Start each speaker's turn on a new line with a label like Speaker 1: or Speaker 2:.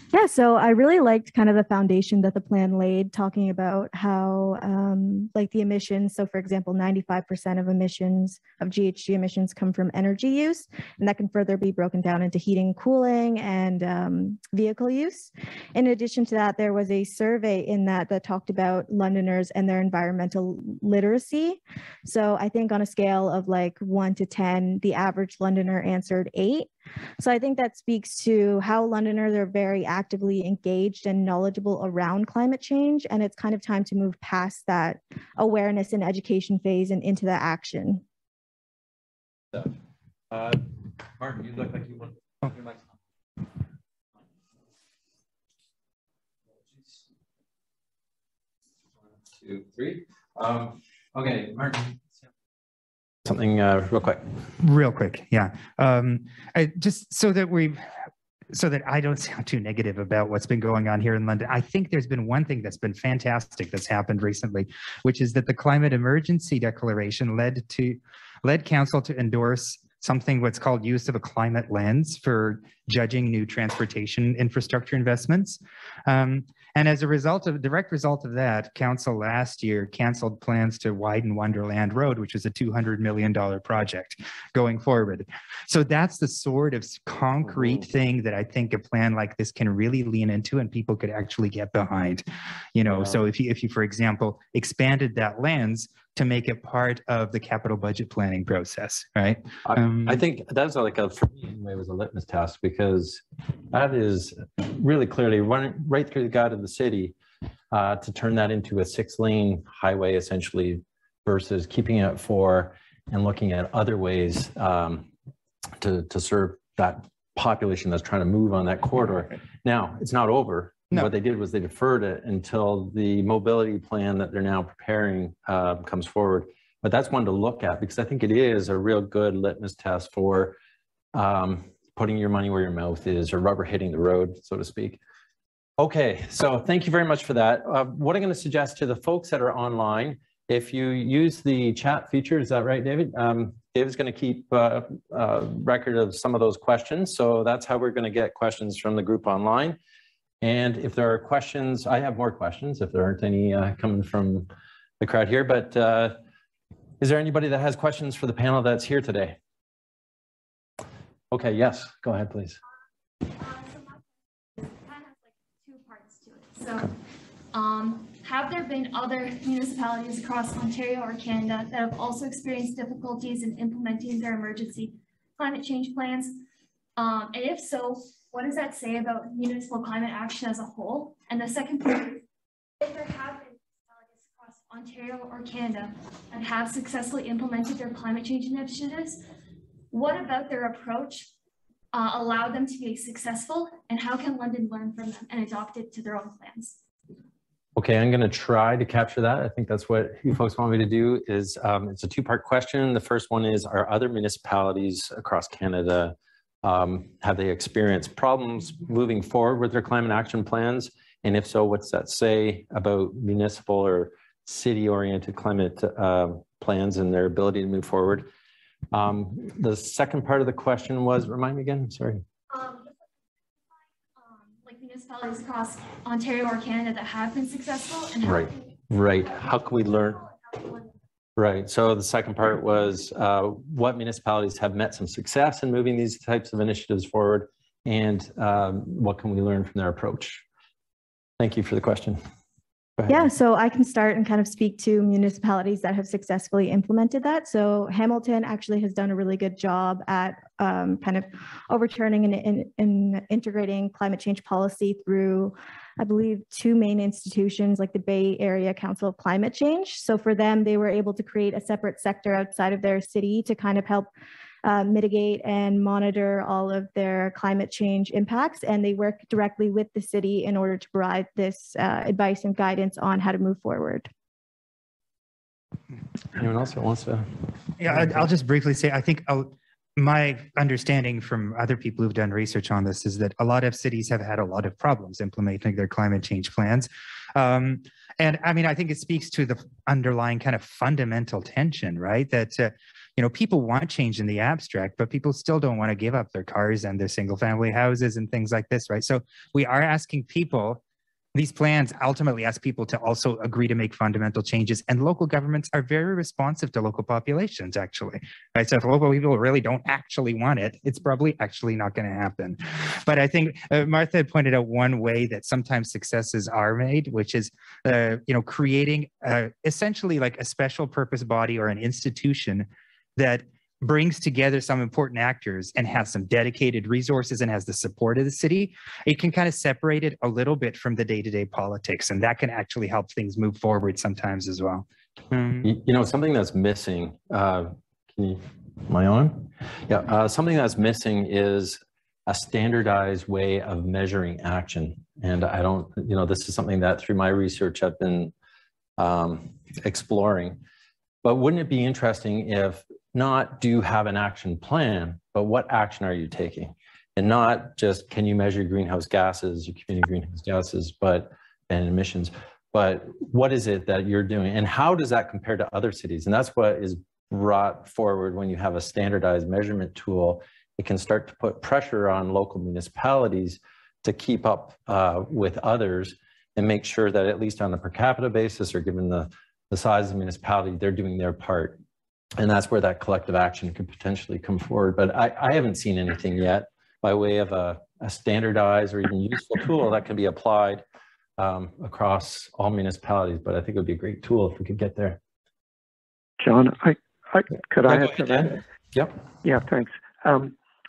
Speaker 1: yeah, so I really liked kind of the foundation that the plan laid, talking about how, um, like the emissions. So, for example, 95% of emissions of GHG emissions come from energy use, and that can further be broken down into heating, cooling, and um, vehicle use. In addition to that, there was a survey in that that talked about Londoners and their environmental literacy. So, I think on a scale of like one to 10, the average Londoner answered eight. So I think that speaks to how Londoners are very actively engaged and knowledgeable around climate change. And it's kind of time to move past that awareness and education phase and into the action.
Speaker 2: Uh, Martin, you look like you want oh. your two, three. Um, okay, Martin, something uh, real quick?
Speaker 3: Real quick, yeah. Um, I, just so that we, so that I don't sound too negative about what's been going on here in London. I think there's been one thing that's been fantastic that's happened recently, which is that the climate emergency declaration led to led council to endorse something what's called use of a climate lens for judging new transportation infrastructure investments. Um, and as a result of direct result of that, council last year canceled plans to widen Wonderland Road, which was a $200 million project going forward. So that's the sort of concrete mm-hmm. thing that I think a plan like this can really lean into and people could actually get behind. You know, so if you, if you, for example, expanded that lens to make it part of the capital budget planning process, right?
Speaker 2: Um, I, I think that's like a, for me anyway, was a litmus test because that is really clearly running right through the guide of the city uh, to turn that into a six lane highway essentially versus keeping it for and looking at other ways um, to, to serve that population that's trying to move on that corridor. Now, it's not over. No. What they did was they deferred it until the mobility plan that they're now preparing uh, comes forward. But that's one to look at because I think it is a real good litmus test for um, putting your money where your mouth is or rubber hitting the road, so to speak. Okay, so thank you very much for that. Uh, what I'm going to suggest to the folks that are online, if you use the chat feature, is that right, David? Um, David's going to keep uh, uh, record of some of those questions. So that's how we're going to get questions from the group online. And if there are questions, I have more questions if there aren't any uh, coming from the crowd here, but uh, is there anybody that has questions for the panel that's here today? Okay, yes, go ahead, please.
Speaker 4: So, um, have there been other municipalities across Ontario or Canada that have also experienced difficulties in implementing their emergency climate change plans? Um, and if so, what does that say about municipal climate action as a whole? And the second point if there have been municipalities across Ontario or Canada that have successfully implemented their climate change initiatives, what about their approach uh, allowed them to be successful and how can London learn from them and adopt it to their own plans?
Speaker 2: Okay, I'm going to try to capture that. I think that's what you folks want me to do is um, it's a two-part question. The first one is, are other municipalities across Canada um, have they experienced problems moving forward with their climate action plans? And if so, what's that say about municipal or city-oriented climate uh, plans and their ability to move forward? Um, the second part of the question was, remind me again, sorry. Um,
Speaker 4: like municipalities across Ontario or Canada that have been successful and
Speaker 2: right, right. How can we learn? Right. So the second part was uh, what municipalities have met some success in moving these types of initiatives forward and um, what can we learn from their approach? Thank you for the question.
Speaker 1: Yeah, so I can start and kind of speak to municipalities that have successfully implemented that. So Hamilton actually has done a really good job at um, kind of overturning and, and integrating climate change policy through I believe, two main institutions like the Bay Area Council of Climate Change. So for them, they were able to create a separate sector outside of their city to kind of help uh, mitigate and monitor all of their climate change impacts. And they work directly with the city in order to provide this uh, advice and guidance on how to move forward.
Speaker 2: Anyone else that wants to?
Speaker 3: Yeah, I'll just briefly say, I think my understanding from other people who've done research on this is that a lot of cities have had a lot of problems implementing their climate change plans. Um, and I mean, I think it speaks to the underlying kind of fundamental tension, right? That, uh, you know, people want change in the abstract, but people still don't want to give up their cars and their single family houses and things like this, right? So we are asking people these plans ultimately ask people to also agree to make fundamental changes, and local governments are very responsive to local populations, actually. Right? So if local people really don't actually want it, it's probably actually not going to happen. But I think uh, Martha pointed out one way that sometimes successes are made, which is, uh, you know, creating uh, essentially like a special purpose body or an institution that brings together some important actors and has some dedicated resources and has the support of the city, it can kind of separate it a little bit from the day-to-day politics. And that can actually help things move forward sometimes as well.
Speaker 2: Um, you, you, know, something that's missing, uh, can you, am I on? Yeah, uh, something that's missing is a standardized way of measuring action. And I don't, you know, this is something that through my research I've been um, exploring. But wouldn't it be interesting if not do you have an action plan, but what action are you taking? And not just can you measure greenhouse gases, your community greenhouse gases, but and emissions, but what is it that you're doing and how does that compare to other cities? And that's what is brought forward when you have a standardized measurement tool. It can start to put pressure on local municipalities to keep up uh, with others and make sure that at least on a per capita basis or given the, the size of the municipality, they're doing their part and that's where that collective action could potentially come forward. But I, I haven't seen anything yet by way of a, a, standardized or even useful tool that can be applied um, across all municipalities. But I think it would be a great tool if we could get there.
Speaker 5: John, I, I could I add to that?
Speaker 2: Yep.
Speaker 5: Yeah, thanks. Um,